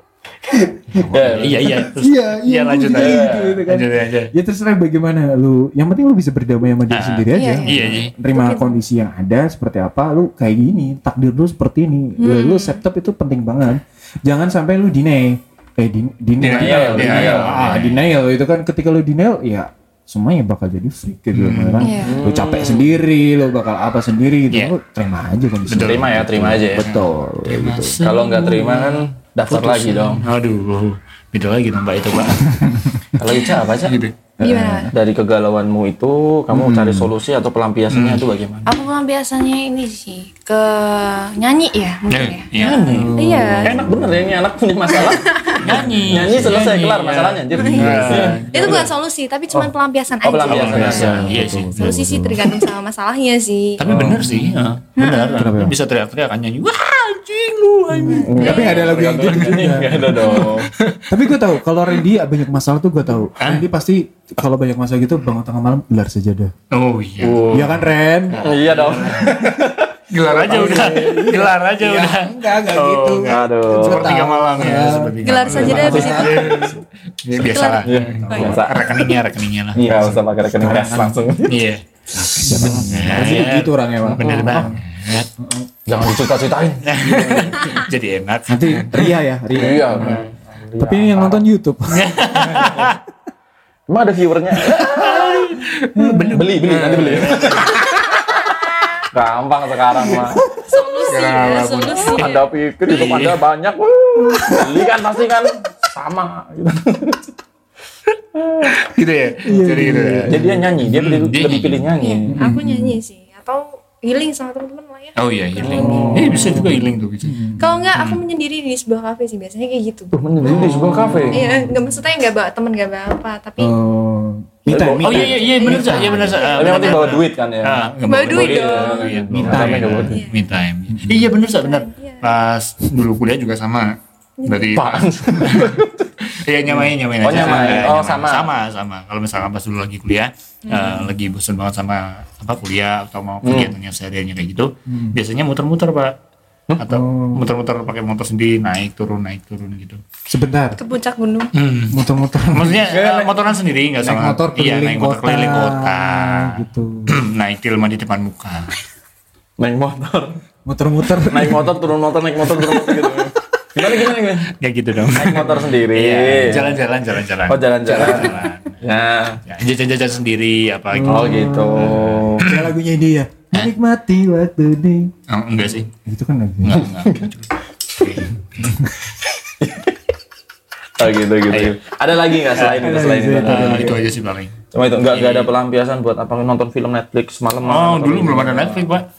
Ya, Iya iya. Terus- Iya, Iya iya, lanjut gitu, aja. gitu, gitu kan. Lanjut aja. Ya terserah bagaimana lu. Yang penting lu bisa berdamai sama diri Ah, sendiri aja. iya, Iya iya. Terima kondisi yang ada seperti apa, lu kayak gini, takdir lu seperti ini. Lu, lu accept itu penting banget. Jangan sampai lu deny. Eh din- denial, Denial, denial. Iya. denial. Ah, denial itu kan ketika lu denial ya semuanya bakal jadi freak gitu Hmm. kan. Iya. Lu capek sendiri, lu bakal apa sendiri gitu. Iya. Lu terima aja kondisi. Betul. Terima ya, terima aja ya. Betul. kayak gitu. Kalau nggak terima kan daftar lagi dong. Aduh, beda lagi nambah itu pak. Kalau Ica apa aja? Gimana? Dari kegalauanmu itu, kamu cari solusi atau pelampiasannya itu bagaimana? Aku malah biasanya ini sih ke nyanyi ya mungkin ya. Iya. Iya. Enak bener ya, ini anak punya masalah. Nyanyi. Nyanyi selesai, kelar masalahnya. Anjir. Iya. Itu bukan solusi, tapi cuma pelampiasan Oh, aja. pelampiasan. Biasa. Iya sih. Solusi sih tergantung sama masalahnya sih. Tapi bener sih, ya. bener. Lu bisa teriak-teriak kan nyanyi. Wah, anjing lu anjing. Tapi nggak ada lagu yang gitu. Nggak ada dong. Tapi gue tahu kalau Randy ya banyak masalah tuh gue tahu. Randy pasti kalau banyak masalah gitu bangun tengah malam gelar sajadah. Oh iya. Iya kan Ren? Iya dong. Gelar aja udah. Gelar aja udah. Enggak, enggak Oh, gitu. Aduh. Sepertiga malam ya. Iya, sepertiga Gelar malam. saja deh habis itu. Ya, biasa lah. Iya. Biasa. Rekeningnya, rekeningnya lah. Iya, usah pakai rekening cash langsung. Iya. Harusnya begitu orangnya, Pak. Bener banget. Jangan dicita-citain. Iya. Jadi enak. Nanti Ria ya, Ria. Iya. Tapi ini yang nonton YouTube. Iya. Emang ada viewernya? beli, beli, beli, nanti beli. Gampang sekarang mah. Solusi ya, solusi. Anda pikir itu Anda banyak, wuh. beli kan pasti kan sama. gitu. Gitu ya. Jadi gitu ya. Jadi dia nyanyi, dia pilih, Dia lebih pilih nyanyi. Iya, aku nyanyi sih atau healing sama teman-teman lah ya. Oh iya, healing. Eh bisa juga healing tuh gitu. Kalau enggak aku menyendiri di sebuah kafe sih biasanya kayak gitu. Tuh menyendiri di sebuah kafe. Iya, enggak maksudnya enggak bawa teman enggak bawa apa, tapi Oh, minta, Oh iya iya iya benar sih, iya benar sih. Tapi yang penting bawa duit kan Ah, ya. bawa duit dong. Iya, Minta Tapi nggak boleh. Minta ya. Iya benar sih benar. Pas dulu kuliah juga sama. Berarti Apaan? Iya nyamain nyamain Oh, aja. nyamain. Iya, nyamain. Oh, sama. Sama sama. Kalau misalkan pas dulu lagi kuliah, Hmm. eh, lagi bosan banget sama apa kuliah atau mau Hmm. kegiatannya sehariannya kayak gitu, Hmm. biasanya muter-muter pak. Hmm? Atau Oh. muter-muter pakai motor sendiri naik turun naik turun gitu. sebentar. ke puncak gunung. Hmm. Muter-muter. Maksudnya eh, motoran sendiri nggak Naik sama motor iya, keliling naik motor kota, keliling kota. gitu. naik tilma Nah, di depan muka. Naik motor, Muter-muter. naik motor, turun motor, naik motor, turun motor gitu. Gimana gimana gimana? Ya gitu dong. Naik motor sendiri. Iya, jalan-jalan jalan-jalan. Oh jalan-jalan. Jalan. Ya. Ya, jajan-jajan sendiri apa gitu. Oh gitu. Kayak lagunya dia. Menikmati waktu Gitu di. Oh, enggak sih. Itu kan lagu. Enggak, enggak. Eh, Oh, gitu gitu. Ada lagi nggak selain itu selain itu? Eh, itu aja sih paling Cuma itu nggak nggak ada pelampiasan buat apa nonton film Netflix malam. oh dulu belum ada Netflix pak